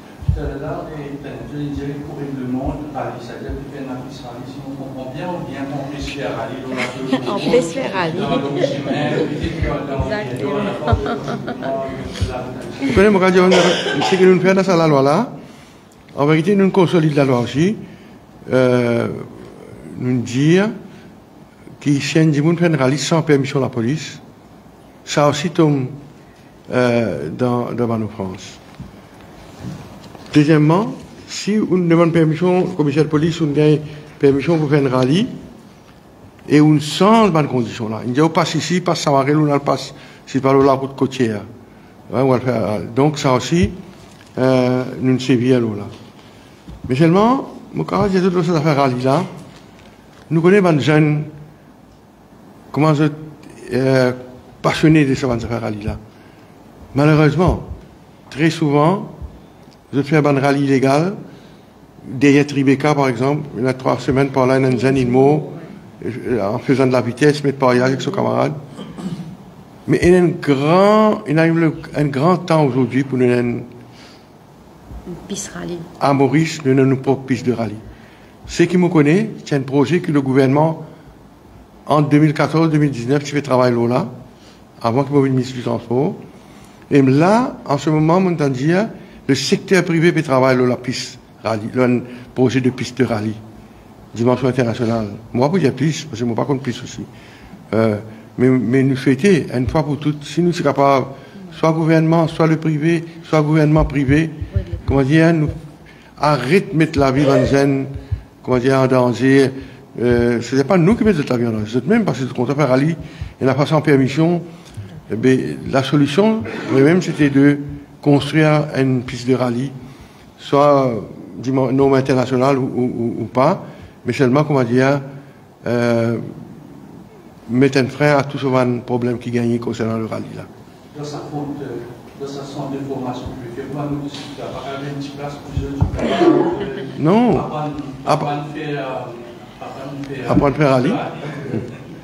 le- ouais. le- Tout à l'heure, et, ben, je dirais pour règlement de rallye, c'est-à-dire que fait un rallye, si on comprend bien, ou bien on peut se faire rallye dans la On peut se faire le mon gars, ce que nous faisons dans la loi là, en vérité, nous consolidons la loi aussi. Euh, nous dire qu'il y a des gens qui font une rallye sans permission de la police. Ça aussi tombe euh, dans, dans nos France. Deuxièmement, si on demande permission au commissaire de police, on gagne permission pour faire une rallye, et on sent les bonnes conditions là. Il dit, on passe ici, passe Samarel, on passe, c'est par la route côtière. Faire. Donc ça aussi, euh, nous ne à l'eau là. Mais seulement, mon cas, j'ai toutes ces affaires rallye là, nous connaissons des jeunes, comment je, euh, passionnés de ces affaires rallye là. Malheureusement, très souvent, je fais un rallye illégal, derrière Tribeca par exemple, il y a trois semaines par là, un il mot, en faisant de la vitesse, mettre par avec son camarade. Mais il y a un grand, il y a un, grand temps aujourd'hui pour nous, Une piste rallye. à Maurice, nous avons nos propres pistes de rallye. Ceux qui me connaissent, c'est un projet que le gouvernement, en 2014-2019, qui fait travailler là, avant qu'il y ait une ministre du Transport. Et là, en ce moment, on entend dire, le secteur privé peut travailler la piste rallye, un projet de piste de rallye, dimension internationale. Moi, pour dire plus, parce que moi, pas contre plus aussi. Euh, mais, mais nous souhaiter, une fois pour toutes, si nous sommes capables, soit gouvernement, soit le privé, soit gouvernement privé, comment dire, nous arrête de mettre la vie en gêne, comment dire, en danger. Euh, ce n'est pas nous qui mettons la vie en danger, c'est même parce que quand on fait rallye, et n'a pas sans permission, eh bien, la solution, même, c'était de construire une piste de rallye, soit du nom international ou, ou- ou pas, mais seulement, comment dire, euh, mettre un frein à tout ce problème qui gagne concernant le rallye. Là. dans sa faute, euh, dans sa centre de formation que nous, tu vas pas avoir une petite place pour les autres. Non. Apprendre App- apprendre à faire. euh, à à rallye.